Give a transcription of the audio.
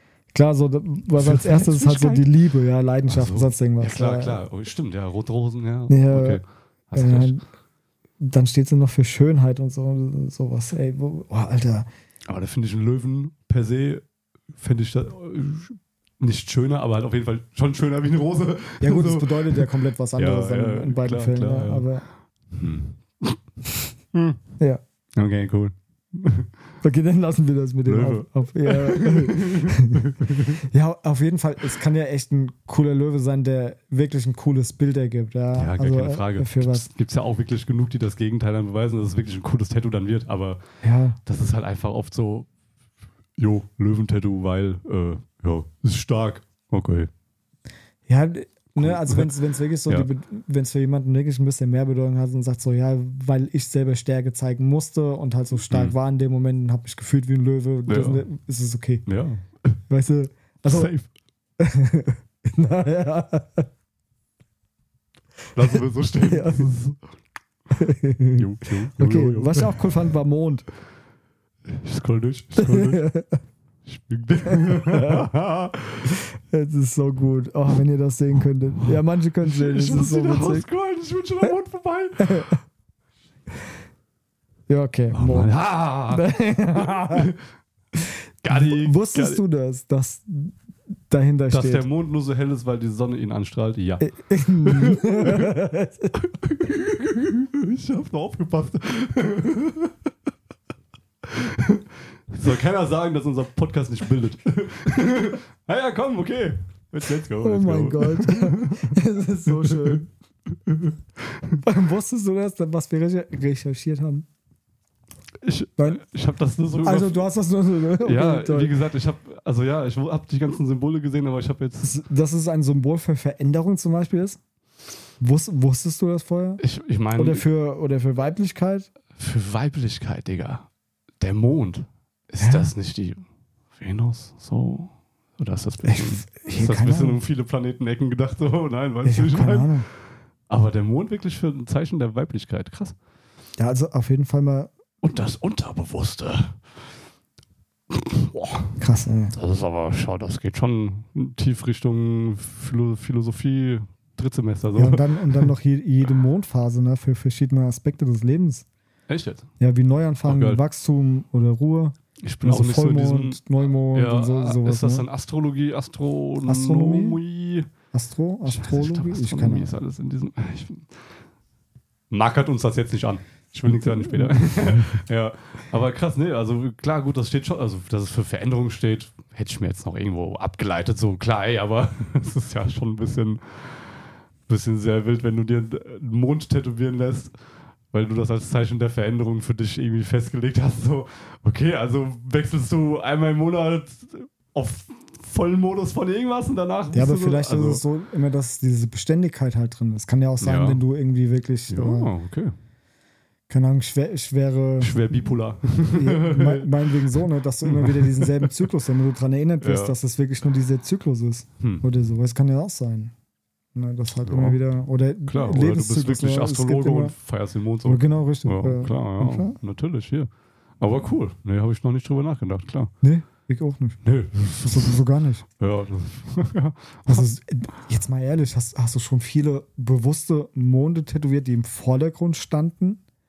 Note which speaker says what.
Speaker 1: klar, so da- was
Speaker 2: Für
Speaker 1: als erstes ist halt so die Liebe, ja, Leidenschaft und
Speaker 2: Ach so.
Speaker 1: sonst irgendwas.
Speaker 2: Ja, klar, klar. Oh, stimmt, ja, Rotrosen, ja.
Speaker 1: Ja,
Speaker 2: okay. Hast
Speaker 1: äh,
Speaker 2: recht.
Speaker 1: dann steht sie noch für Schönheit und so sowas. Ey, wo, oh, Alter.
Speaker 2: Aber da finde ich einen Löwen per se, fände ich das äh, nicht schöner, aber halt auf jeden Fall schon schöner wie eine Rose.
Speaker 1: Ja gut,
Speaker 2: so.
Speaker 1: das bedeutet ja komplett was anderes
Speaker 2: Ja,
Speaker 1: dann
Speaker 2: ja,
Speaker 1: in beiden
Speaker 2: klar,
Speaker 1: Fällen.
Speaker 2: klar,
Speaker 1: ja,
Speaker 2: ja.
Speaker 1: Aber
Speaker 2: Hm.
Speaker 1: ja.
Speaker 2: Okay, cool.
Speaker 1: Okay, dann lassen wir das mit dem
Speaker 2: Löwe.
Speaker 1: auf. auf ja. ja, auf jeden Fall. Es kann ja echt ein cooler Löwe sein, der wirklich ein cooles Bild ergibt. Ja,
Speaker 2: Ja, gar
Speaker 1: Also,
Speaker 2: keine
Speaker 1: äh,
Speaker 2: Frage.
Speaker 1: Für was.
Speaker 2: Gibt es ja auch wirklich genug, die das Gegenteil dann beweisen, dass es wirklich ein cooles Tattoo dann wird, aber
Speaker 1: Ja,
Speaker 2: das ist halt einfach oft so, jo, Löwentattoo, weil, äh, ja, ist stark. Okay.
Speaker 1: ja ne, also wenn es wirklich so,
Speaker 2: Ja.
Speaker 1: die wenn es für jemanden wirklich ein bisschen mehr Bedeutung hat und sagt so, ja, weil ich selber Stärke zeigen musste und halt so stark
Speaker 2: Mhm.
Speaker 1: war in dem Moment und habe mich gefühlt wie ein Löwe,
Speaker 2: Ja.
Speaker 1: das, ist es okay.
Speaker 2: Ja,
Speaker 1: Weißt du? Also,
Speaker 2: safe.
Speaker 1: naja.
Speaker 2: Lassen wir so stehen.
Speaker 1: Ja.
Speaker 2: Das ist- Jo, jo, jo, jo,
Speaker 1: Okay,
Speaker 2: jo.
Speaker 1: was ich auch cool fand, war Mond.
Speaker 2: Ich scroll durch, ich scroll durch. Ich bin
Speaker 1: Das ist so gut. Oh, wenn ihr das sehen könntet. Ja, manche können sehen. Das
Speaker 2: Ich muss
Speaker 1: ist so
Speaker 2: wieder
Speaker 1: witzig.
Speaker 2: rausscrollen, ich bin schon am Mond vorbei.
Speaker 1: Ja, okay.
Speaker 2: Oh Mann.
Speaker 1: Mond.
Speaker 2: Ah. Gadi,
Speaker 1: Wusstest
Speaker 2: Gadi.
Speaker 1: du das, dass dahinter
Speaker 2: dass der
Speaker 1: steht? Äh,
Speaker 2: Mond nur so hell ist, weil die Sonne ihn anstrahlt? Ja. ich hab noch aufgepasst. Soll keiner sagen, dass unser Podcast nicht bildet. naja, komm, okay. Let's, let's go.
Speaker 1: oh
Speaker 2: let's
Speaker 1: mein
Speaker 2: go.
Speaker 1: Gott. Es ist so schön. Wusstest du das, was wir recher- recherchiert haben?
Speaker 2: Ich,
Speaker 1: Nein.
Speaker 2: ich habe das nur so
Speaker 1: Also,
Speaker 2: über-
Speaker 1: du hast das nur so. Okay,
Speaker 2: Ja,
Speaker 1: toll.
Speaker 2: wie gesagt, ich habe also ja, ich habe die ganzen Symbole gesehen, aber ich habe jetzt
Speaker 1: dass, dass es ein Symbol für Veränderung zum Beispiel ist? Wus wusstest du das vorher?
Speaker 2: ich, ich meine
Speaker 1: Oder für, oder für Weiblichkeit?
Speaker 2: für Weiblichkeit, Digga. Der Mond. Ist
Speaker 1: Ja.
Speaker 2: das nicht die Venus so? Oder ist das ein bisschen,
Speaker 1: Ich-
Speaker 2: ist das ein
Speaker 1: keine
Speaker 2: bisschen
Speaker 1: Ahnung.
Speaker 2: um viele Planetenecken gedacht? Oh nein, weißt
Speaker 1: Ich
Speaker 2: du, wie
Speaker 1: habe
Speaker 2: ich
Speaker 1: keine
Speaker 2: meine?
Speaker 1: Ahnung.
Speaker 2: Aber der Mond wirklich für ein Zeichen der Weiblichkeit. Krass.
Speaker 1: Ja, also auf jeden Fall mal
Speaker 2: Und das Unterbewusste. Boah,
Speaker 1: krass. Ey.
Speaker 2: das ist aber, schau, das geht schon tief Richtung Philo Philosophie, Drittsemester. So.
Speaker 1: Ja, und dann, und dann noch je, jede Mondphase ne, für verschiedene Aspekte des Lebens.
Speaker 2: Echt jetzt?
Speaker 1: Ja, wie Neuanfang,
Speaker 2: Oh, geil.
Speaker 1: Wachstum oder Ruhe.
Speaker 2: Ich bin
Speaker 1: Also
Speaker 2: auch nicht so in diesem
Speaker 1: Vollmond, Neumond
Speaker 2: Ja,
Speaker 1: und so, sowas.
Speaker 2: ist das
Speaker 1: ne?
Speaker 2: dann Astrologie, Astronomie?
Speaker 1: Astronomie? Astro,
Speaker 2: Ich weiß nicht, ich glaub,
Speaker 1: Astrologie? Ich kann
Speaker 2: Astronomie ist alles in diesem. Ich Markert uns das jetzt nicht an. Ich will nichts sagen später. ja, aber krass, nee, also klar, gut, das steht schon, also dass es für Veränderung steht, hätte ich mir jetzt noch irgendwo abgeleitet, so klar, ey, aber es ist ja schon ein bisschen, bisschen sehr wild, wenn du dir einen Mond tätowieren lässt, weil du das als Zeichen der Veränderung für dich irgendwie festgelegt hast, so, okay, also wechselst du einmal im Monat auf vollen Modus von irgendwas und danach.
Speaker 1: Ja,
Speaker 2: bist
Speaker 1: aber
Speaker 2: du
Speaker 1: vielleicht
Speaker 2: also,
Speaker 1: ist es so immer, dass diese Beständigkeit halt drin ist. Kann ja auch sein,
Speaker 2: Ja.
Speaker 1: wenn du irgendwie wirklich, äh,
Speaker 2: Ja, okay.
Speaker 1: keine Ahnung, schwer, schwere
Speaker 2: Schwer bipolar.
Speaker 1: Ja, mein- meinetwegen so, ne, dass du immer wieder diesen selben Zyklus, damit du daran erinnert wirst,
Speaker 2: Ja.
Speaker 1: dass es wirklich nur dieser Zyklus ist
Speaker 2: Hm.
Speaker 1: oder so. Das kann ja auch sein. Ne, das halt
Speaker 2: Ja.
Speaker 1: immer wieder. Oder
Speaker 2: Klar, oder du bist
Speaker 1: Lebenszyklus,
Speaker 2: wirklich
Speaker 1: ne, es gibt
Speaker 2: Astrologe
Speaker 1: immer-
Speaker 2: und feierst den Mond so.
Speaker 1: Ja, genau, richtig.
Speaker 2: Ja,
Speaker 1: Äh,
Speaker 2: klar, ja,
Speaker 1: klar.
Speaker 2: natürlich, hier. Aber cool. Nee, habe ich noch nicht drüber nachgedacht, klar.
Speaker 1: Nee, ich auch nicht.
Speaker 2: Nee.
Speaker 1: So, so gar nicht.
Speaker 2: Ja, das, ja.
Speaker 1: Also, es- jetzt mal ehrlich, hast, hast du schon viele bewusste Monde tätowiert, die im Vordergrund standen?